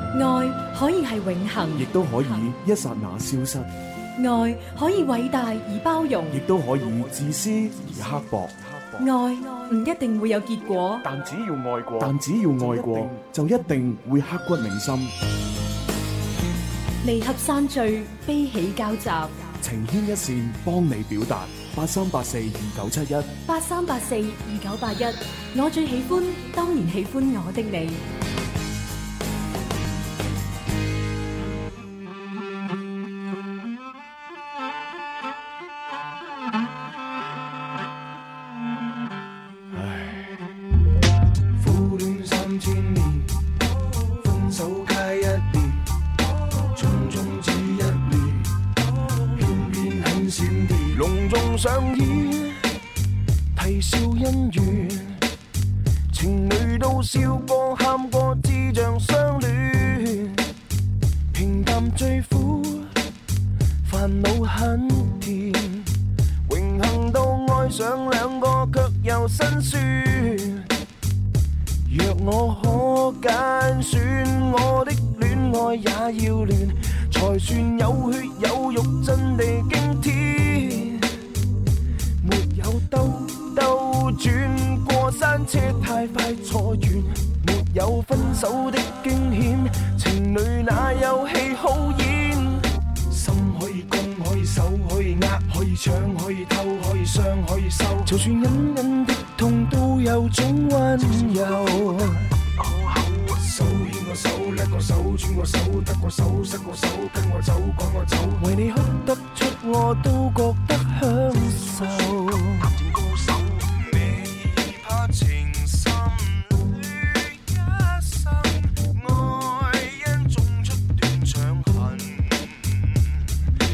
愛可以係永恆，亦都可以一剎那消失，愛可以偉大而包容，亦都可以自私而刻薄。愛唔一定會有結果。但只要愛過，但只要愛過，就一定會刻骨銘心。離合散聚，悲喜交集。情牽一線，幫你表達。八三八四二九七一。八三八四二九八一，我最喜歡，當然喜歡我的你。苦戀三千年，分手皆一年，重重只一年，偏偏很閃電，隆重上演，啼笑姻緣，情侶都笑過喊過，智像相戀，平淡最苦，煩惱很甜，榮幸到愛上兩個，卻又辛酸。若我可揀選，我的戀愛也要亂，才算有血有肉，真地驚天。沒有兜兜轉，過山車太快坐完，沒有分手的驚險，情侶哪有戲好演？心可以攻，可以守，可以呃，可以搶，可以偷，可以傷，可以收。就算隱隱的痛，都有種温柔。手牽我手，甩我手，轉我手，得我手，失我手，跟我走，趕我走。為你哭得出，我都覺得享受。高手，你怕情深於一生，愛因種出斷腸痕。就算殘忍亦